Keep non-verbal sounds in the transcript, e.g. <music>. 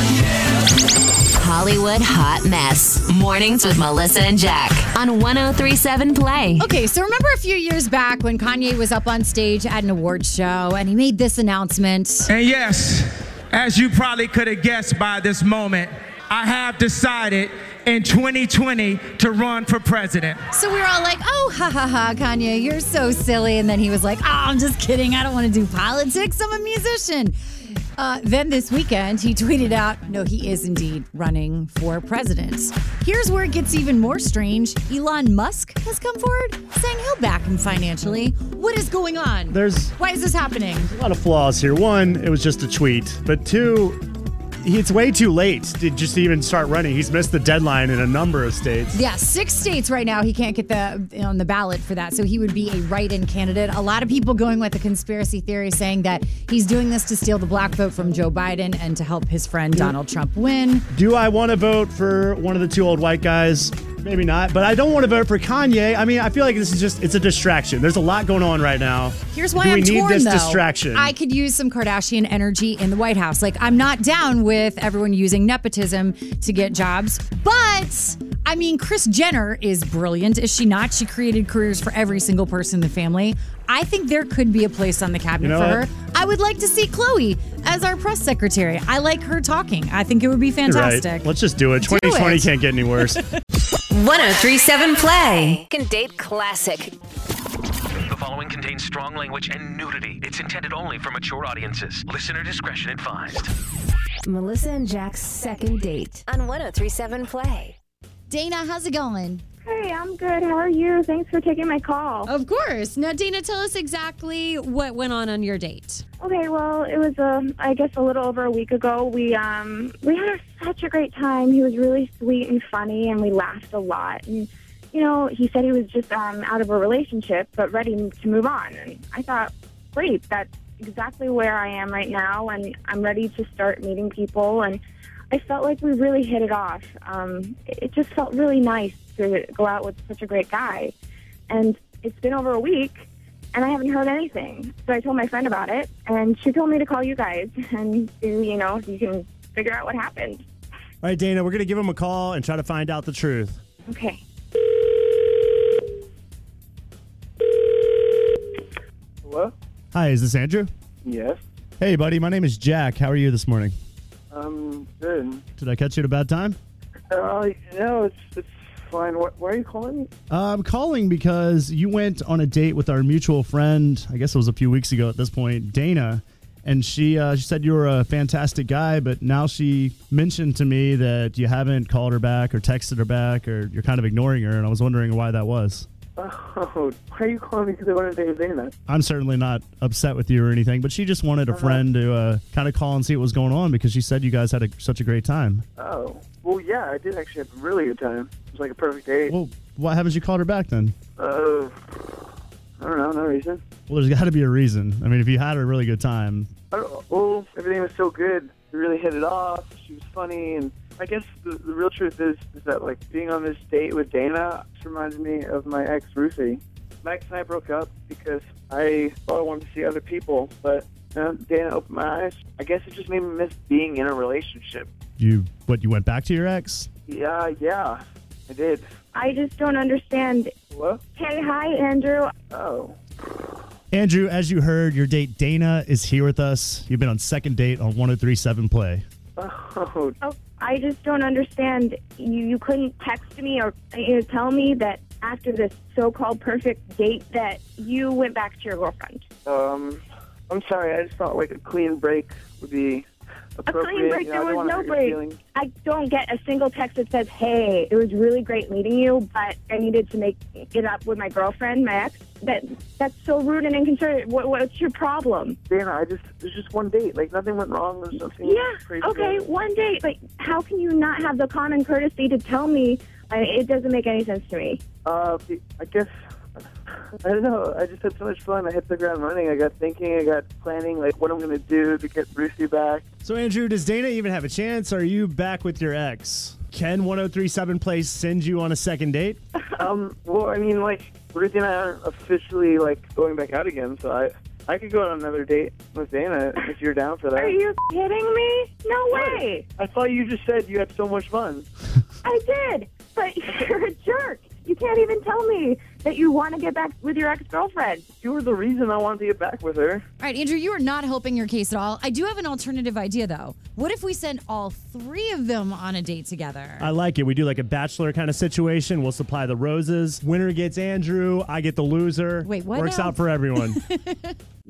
Hollywood Hot Mess. Mornings with Melissa and Jack on 1037 Play. Okay, so remember a few years back when Kanye was up on stage at an awards show and he made this announcement. And yes, as you probably could have guessed by this moment, I have decided in 2020 to run for president. So we were all like, oh, ha ha ha, Kanye, you're so silly. And then he was like, oh, I'm just kidding. I don't want to do politics. I'm a musician. Uh, then this weekend, he tweeted out, no, he is indeed running for president. Here's where it gets even more strange Elon Musk has come forward saying he'll back him financially. What is going on? There's Why is this happening? a lot of flaws here. One, it was just a tweet, but two, it's way too late to just even start running. He's missed the deadline in a number of states. Yeah, six states right now. He can't get the on the ballot for that, so he would be a write-in candidate. A lot of people going with the conspiracy theory, saying that he's doing this to steal the black vote from Joe Biden and to help his friend Donald Trump win. Do I want to vote for one of the two old white guys? Maybe not, but I don't want to vote for Kanye. I mean, I feel like this is just it's a distraction. There's a lot going on right now. Here's why Do I'm we need torn, this though. distraction? I could use some Kardashian energy in the White House. Like, I'm not down with everyone using nepotism to get jobs, but I mean, Kris Jenner is brilliant, is she not? She created careers for every single person in the family. I think there could be a place on the cabinet You know for what? her. I would like to see Khloe as our press secretary. I like her talking. I think it would be fantastic. Right. Let's just do it. Do 2020 it. can't get any worse. <laughs> 1037 Play. Can date classic. The following contains strong language and nudity. It's intended only for mature audiences. Listener discretion advised. Melissa and Jack's second date on 1037 Play. Dana, how's it going? Hey, I'm good. How are you? Thanks for taking my call. Of course. Now, Dana, tell us exactly what went on on your date. Okay, well, it was um, I guess a little over a week ago. We um, we had such a great time. He was really sweet and funny, and we laughed a lot. And you know, he said he was just um, out of a relationship, but ready to move on. And I thought, great, that's exactly where I am right now, and I'm ready to start meeting people. And I felt like we really hit it off. Um, it just felt really nice to go out with such a great guy. And it's been over a week, and I haven't heard anything. So I told my friend about it, and she told me to call you guys <laughs> and, you know, you can figure out what happened. All right, Dana, we're going to give him a call and try to find out the truth. Okay. Hello? Hi, is this Andrew? Yes. Hey, buddy, my name is Jack. How are you this morning? Good. Did I catch you at a bad time? Uh, no, it's it's fine. Wh- why are you calling me? Uh, I'm calling because you went on a date with our mutual friend. I guess it was a few weeks ago at this point, Dana, and she uh, she said you were a fantastic guy. But now she mentioned to me that you haven't called her back or texted her back, or you're kind of ignoring her. And I was wondering why that was. Oh, <laughs> why are you calling me because I wanted to with Dana? I'm certainly not upset with you or anything, but she just wanted a friend to uh, kind of call and see what was going on because she said you guys had a, such a great time. Oh, well, yeah, I did actually have a really good time. It was like a perfect date. Well, why haven't you called her back then? Uh, I don't know, no reason. Well, there's got to be a reason. I mean, if you had a really good time, I don't, well, everything was so good. We really hit it off. She was funny, and I guess the, the real truth is is that like being on this date with Dana just reminds me of my ex Ruthie. Max and I broke up because I thought I wanted to see other people, but you know, Dana opened my eyes. I guess it just made me miss being in a relationship. you what you went back to your ex? Yeah, yeah, I did. I just don't understand. Hello? Hey, hi, Andrew. Oh, Andrew, as you heard, your date Dana is here with us. You've been on second date on 1037 Play. <laughs> oh, Oh, I just don't understand. You you couldn't text me or you know, tell me that after this so-called perfect date that you went back to your girlfriend. um, I'm sorry. I just thought like a clean break would be A clean break. You know, there was no break. I don't get a single text that says, "Hey, it was really great meeting you, but I needed to make it up with my girlfriend, my ex." That that's so rude and inconsiderate. What, what's your problem? Dana, I just it was just one date. Like nothing went wrong. There's nothing Yeah. crazy. Okay. One date. But how can you not have the common courtesy to tell me? I, it doesn't make any sense to me. Uh, I guess I don't know. I just had so much fun. I hit the ground running. I got thinking. I got planning. Like what I'm gonna do to get Brucey back. So, Andrew, does Dana even have a chance? Are you back with your ex? Can 1037 Play send you on a second date? <laughs> Um. Well, I mean, like Brucey and I aren't officially like going back out again. So I I could go on another date with Dana if you're down for that. Are you kidding me? No way. I thought you just said you had so much fun. <laughs> I did, but <laughs> you're a jerk. You can't even tell me that you want to get back with your ex-girlfriend. You were the reason I wanted to get back with her. All right, Andrew, you are not helping your case at all. I do have an alternative idea, though. What if we send all three of them on a date together? I like it. We do like a bachelor kind of situation. We'll supply the roses. Winner gets Andrew. I get the loser. Wait, what Works now? out for everyone. <laughs>